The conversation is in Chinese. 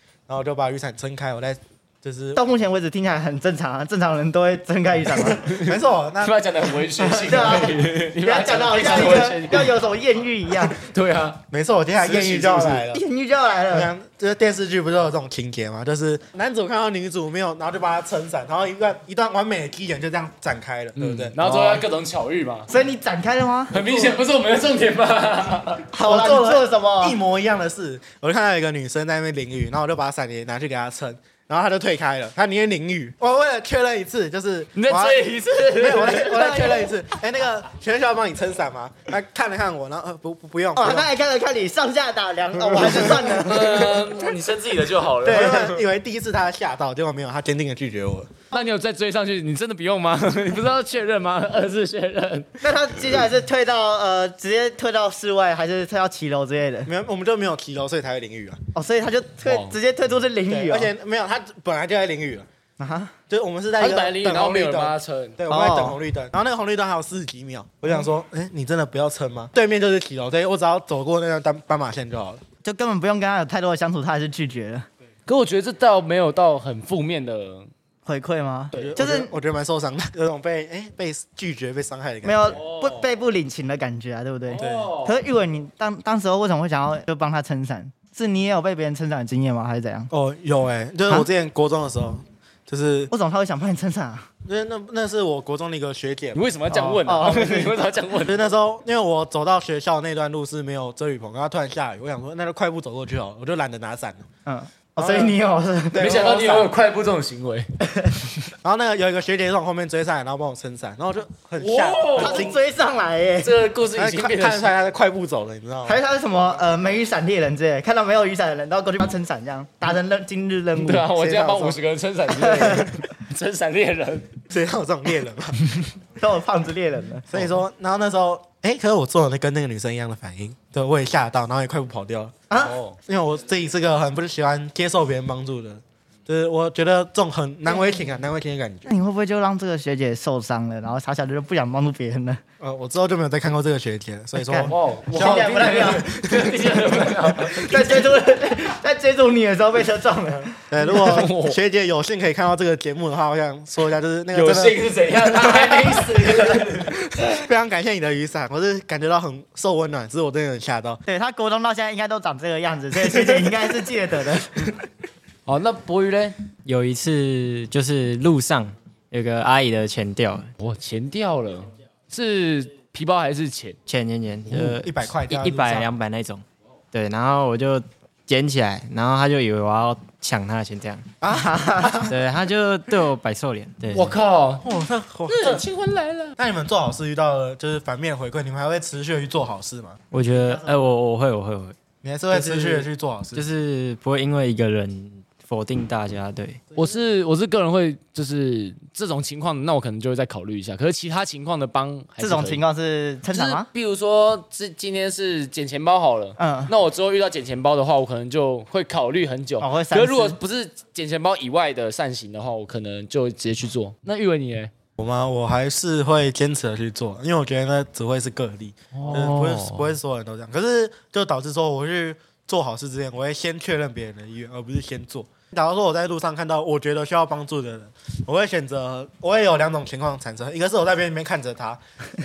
然后我就把雨伞撑开，我在 就是到目前为止听起来很正常啊，正常人都会睁开雨伞嘛。没错，那你把它讲的很文学性，对啊你 不把要它讲讲的到好非常像一文学个性，要有什么艳遇一 样，对啊，没错，我接下来艳遇就要来了。艳遇就要来我了。想就是电视剧不就有这种情节吗？就是男主看到女主没有，然后就把她撑伞，然后一段一段完美的机缘就这样展开了，对不对嗯？然后之后要各种巧遇嘛，所以你展开了吗？很明显不是我们的重点吧？好啦，你做了做了什么一？模一样的事，我就看到有一个女生在那边淋雨，然后我就把伞也拿去给她撑，然后她就退开了，她宁愿淋雨。我为了确认一次，就是你再我要追一次，没有，我再我再确认一次。哎、那个学校帮你撑伞吗？她看了看我，然后、呃、不不不用，不哦，用他还看了看你上下打量，哦，我还是算了。 嗯，你生自己的就好了。对，因为以为第一次她吓到，结果没有，她坚定的拒绝我。那你有再追上去，你真的不用吗？ 你不是要确认吗？ 二次确认，那他接下来是退到呃，直接退到室外，还是退到骑楼之类的？没有，我们就没有骑楼，所以才会淋雨啊。哦，所以他就退哇，直接退出是淋对啊雨哦。而且没有，她本来就在淋雨了，啊哈，就是我们是在他一是个白领，等然后红没绿有人灯帮。他嗯撑。对，我们在等哦红绿灯，然后那个红绿灯还有四十几秒，我想说，哎、你真的不要撑吗？对面就是骑楼，对我只要走过那条斑斑马线就好了。就根本不用跟他有太多的相处，他还是拒绝了。可我觉得这倒没有到很负面的，回馈吗？我觉得就我觉是得我觉得蛮受伤的，有种被哎、被拒绝、被伤害的感觉。没有不哦被不领情的感觉啊，对不对？对可是玉文，你当当时候为什么会想要就帮他撑伞？是你也有被别人撑伞的经验吗？还是怎样？哦，有哎、就是啊我之前国中的时候，就是为什么他会想帮你撑伞啊？因为那那是我国中的一个学姐你，为什么要这样问哦啊？哦 你为什么要这样问就？是那时候因为我走到学校那段路是没有遮雨棚，然后突然下雨，我想说那就快步走过去好了，我就懒得拿伞了。嗯，哦，所以你有是对没想到你我有快步这种行为，然后那个有一个学姐从后面追上来，然后帮我撑伞，然后我就很吓，哇他很是惊，追上来耶。这个故事看已经看变得出来成她在快步走了，你知道吗还？是他是什么呃没雨伞猎人之类的，看到没有雨伞的人，然后过去帮他撑伞，这样达成任今日任务。对啊，我今天帮谁让我五十个人撑伞之类的，撑伞猎人，谁让我这种猎 人嘛？都有胖子猎人了。所以说，然后那时候，哎、可是我做了跟那个女生一样的反应，对我也吓到，然后也快步跑掉了，啊， 哦，因为我自己是个很不喜欢接受别人帮助的，就是我觉得这种很难为情啊，难为情的感觉。那你会不会就让这个学姐受伤了，然后傻傻的就不想帮助别人了？呃，我之后就没有再看过这个学姐了，所以说，干哇，我听起来不太啊妙， 在追逐在追逐你的时候被车撞了，对，如果 学姐有幸可以看到这个节目的话，我想说一下，就是那个有真幸的是怎样？他还没死， 非常感谢你的雨伞，我是感觉到很受温暖，只是我真的很吓到。对他国中到现在应该都长这个样子， 所以学姐应该是记得的。哦，那博宇嘞？有一次就是路上有个阿姨的钱掉了，我钱掉了，是皮包还是钱？钱钱钱，哦呃，一百块掉在一路一百上两百那种，对，然后我就捡起来，然后他就以为我要抢他的钱这样，对，他就对我摆臭脸，对，啊我靠！哦，那好。钱还来了，那你们做好事遇到了就是反面回馈，你们还会持续的去做好事吗？我觉得，哎、我我会我会我会，你还是会持续的去做好事？就是不会因为一个人否定大家，对，我是我是个人会就是这种情况，那我可能就会再考虑一下。可是其他情况的帮，还这是种可以情况是撑就伞是吗？比如说这今天是捡钱包好了，嗯，那我之后遇到捡钱包的话，我可能就会考虑很久。哦会可三思是如果不是捡钱包以外的善行的话，我可能就直接去做。那玉文你呢？我吗？我还是会坚持的去做，因为我觉得那只会是个例，呃就是不会不会所有人都这样。可是就导致说，我去做好事之前，我会先确认别人的意愿，而不是先做。假如说我在路上看到我觉得需要帮助的人，我会选择，我会有两种情况产生，一个是我在边边看着他，